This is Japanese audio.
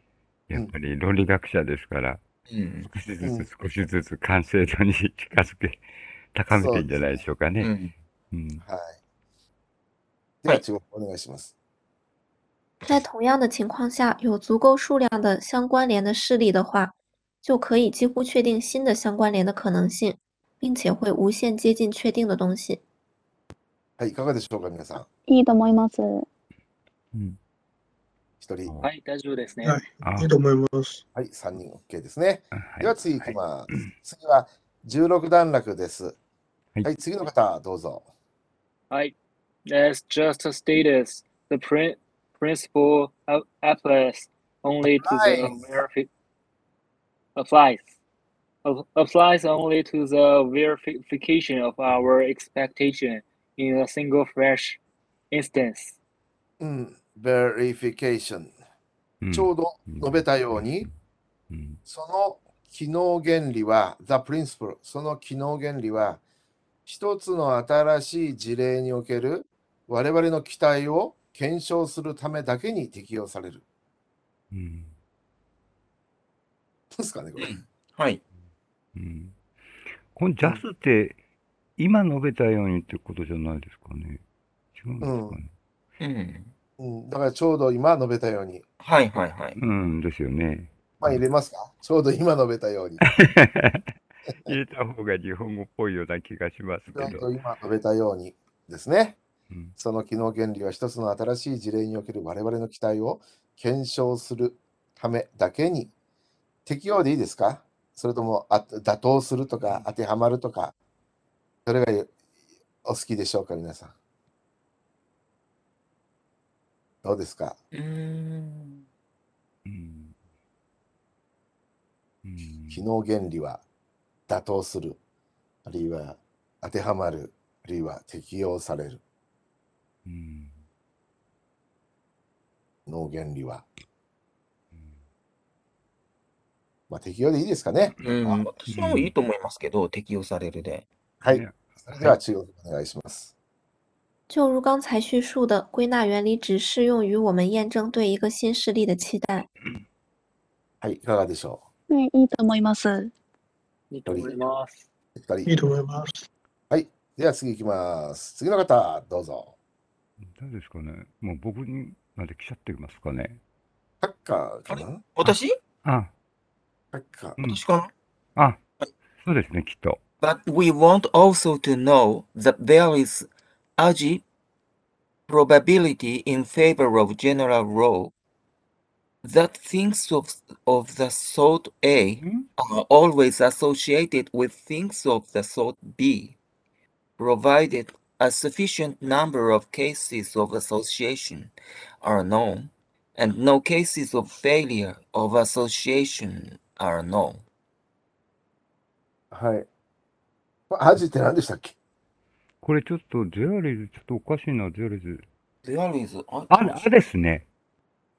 やっぱり論理学者ですから、うん、少しずつ少しずつ完成度に近づけ、高めてんじゃないでしょうかうね。ん、うん。はい。では、はい中国お願いします。在同样的情况下，有足够数量的相关联的事例的话，就可以几乎确定新的相关联的可能性，并且会无限接近确定的东西。はい、いかがでしょうか、皆さん。いいと思います。うん。一人、はい、大丈夫ですね。はいあ、いいと思います。はい、3人 OK ですね。はいでは、次行きます。次は、16段落です。はいはい、次の方、どうぞ。はい。As just stated, the prin principle a- applies only to the Applies. verifi applies a- applies only to the verification of our expectation in a single fresh instance. うん、verification。うんちょうど述べたように、うん。その機能原理は、the principle、その機能原理は、一つの新しい事例における我々の期待を検証するためだけに適用される。うん。ですかね、これ。はい、うん。このジャスって、今述べたようにってことじゃないですかね。違うんですかね。うん、うん、だからちょうど今述べたように。はい、はい、はい、うん、ですよね。まあ入れますかちょうど今述べたように。入れた方が日本語っぽいような気がしますちょけうど。ど今述べたようにですね。うんその機能原理は一つの新しい事例における我々の期待を検証するためだけに適用でいいですかそれともあ妥当するとか当てはまるとかどれがよお好きでしょうか皆さんどうですかうーん。うんうん機能原理は妥当するあるいは当てはまるあるいは適用されるうん機能原理は、まあ、適用でいいですかねうん、私はもういいと思いますけど、適用されるで。はいねそれでは中国お願いします就如刚才叙述的，归纳原理只适用于我们验证对一个新事例的期待。はいいかがでしょはい、いいと思います。いいと思います。うお二いい人と思います。では次いきます次の方どうぞ誰ですかねもう僕にまで来ちゃってますかねタッカーかな私あ、タッカーうん私かなあ、そうですね、きっと。 But we want also to know that there is a probability in favor of general rule that things of, of the sort A ん are uh, always associated with things of the sort B, provided a sufficient number of cases of association are known and no cases of failure of association are known. はい。これアジって何でしたっけこれちょっと、ゼアリズ、ちょっとおかしいな、ゼアリズ。 There is a- あ、 あですね。